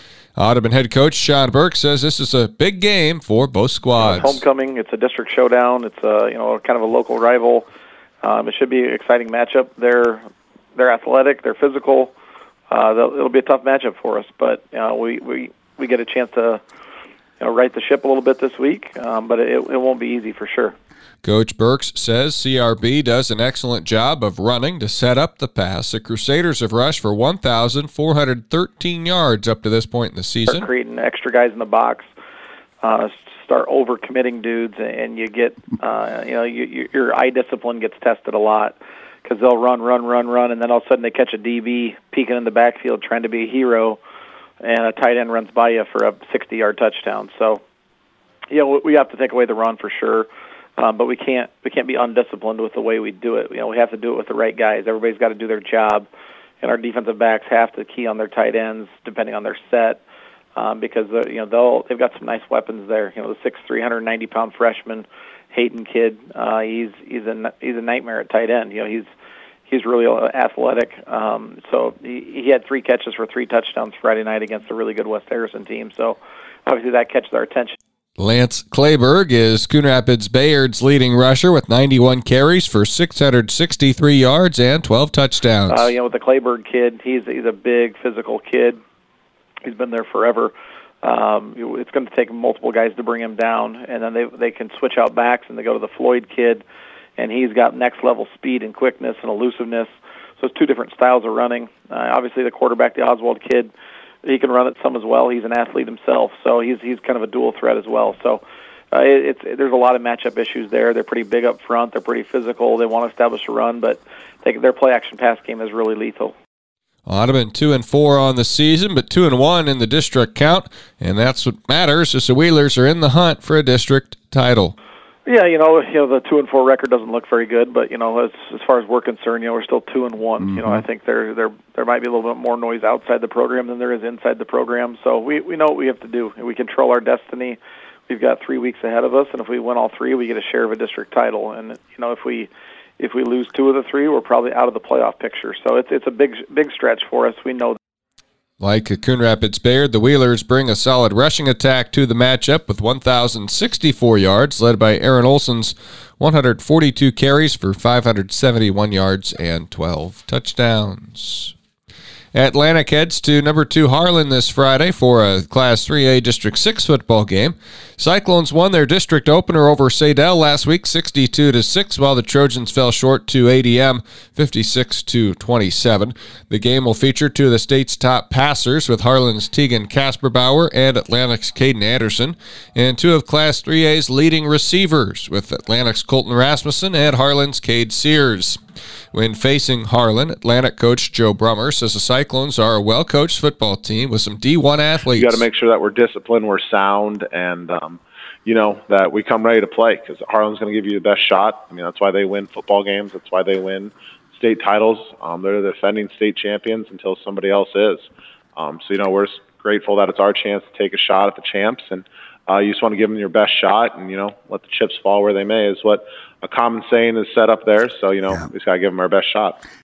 Audubon head coach Sean Burke says this is a big game for both squads. It's homecoming. It's a district showdown. It's a you know kind of a local rival. Um, it should be an exciting matchup. They're they're athletic. They're physical uh, it'll be a tough matchup for us. But uh, we we we get a chance to you know, right the ship a little bit this week, um, but it, it won't be easy for sure. Coach Burks says CRB does an excellent job of running to set up the pass. The Crusaders have rushed for 1,413 yards up to this point in the season. Start creating extra guys in the box, uh, start over committing dudes, and you get, uh, you know, you, your eye discipline gets tested a lot because they'll run, run, run, run, and then all of a sudden they catch a DB peeking in the backfield trying to be a hero, and a tight end runs by you for a 60-yard touchdown. So, yeah, we have to take away the run for sure, um, but we can't we can't be undisciplined with the way we do it. You know, we have to do it with the right guys. Everybody's got to do their job, and our defensive backs have to key on their tight ends depending on their set. Um, because uh, you know they'll they've got some nice weapons there. You know the six three hundred ninety pound freshman Hayden kid. Uh, he's he's a he's a nightmare at tight end. You know he's he's really athletic. Um, so he, he had three catches for three touchdowns Friday night against a really good West Harrison team. So obviously that catches our attention. Lance Clayberg is Coon Rapids Bayard's leading rusher with 91 carries for 663 yards and 12 touchdowns. Uh, you know, with the Clayberg kid, he's he's a big physical kid. He's been there forever. Um, it's going to take multiple guys to bring him down, and then they they can switch out backs and they go to the Floyd kid and he's got next level speed and quickness and elusiveness. So it's two different styles of running. Uh, obviously, the quarterback, the Oswald kid, he can run it some as well. He's an athlete himself, so he's he's kind of a dual threat as well. So uh, it, it's it, there's a lot of matchup issues there. They're pretty big up front. They're pretty physical. They want to establish a run, but they, their play action pass game is really lethal. Audubon two and four on the season, but two and one in the district count, and that's what matters. As the Wheelers are in the hunt for a district title. Yeah, you know, you know the two and four record doesn't look very good, but you know, as as far as we're concerned, you know, we're still two and one. Mm-hmm. You know, I mm-hmm. think there there there might be a little bit more noise outside the program than there is inside the program. So we we know what we have to do. We control our destiny. We've got three weeks ahead of us, and if we win all three, we get a share of a district title. And you know, if we if we lose two of the three, we're probably out of the playoff picture. So it's it's a big big stretch for us. We know. Like Coon Rapids Bayard, the Wheelers bring a solid rushing attack to the matchup with 1,064 yards, led by Aaron Olson's 142 carries for 571 yards and 12 touchdowns. Atlantic heads to number two Harlan this Friday for a Class 3A District 6 football game. Cyclones won their district opener over Saydel last week 62 to 6 while the Trojans fell short to ADM 56 to 27. The game will feature two of the state's top passers with Harlan's Tegan Kasperbauer and Atlantic's Caden Anderson and two of Class 3A's leading receivers with Atlantic's Colton Rasmussen and Harlan's Cade Sears. When facing Harlan, Atlantic coach Joe Brummer says the Cyclones are a well coached football team with some D1 athletes. You got to make sure that we're disciplined, we're sound, and, um, you know, that we come ready to play because Harlan's going to give you the best shot. I mean, that's why they win football games, that's why they win state titles. Um, they're the defending state champions until somebody else is. Um, so, you know, we're grateful that it's our chance to take a shot at the champs and uh, you just want to give them your best shot and you know let the chips fall where they may is what a common saying is set up there so you know yeah. we just got to give them our best shot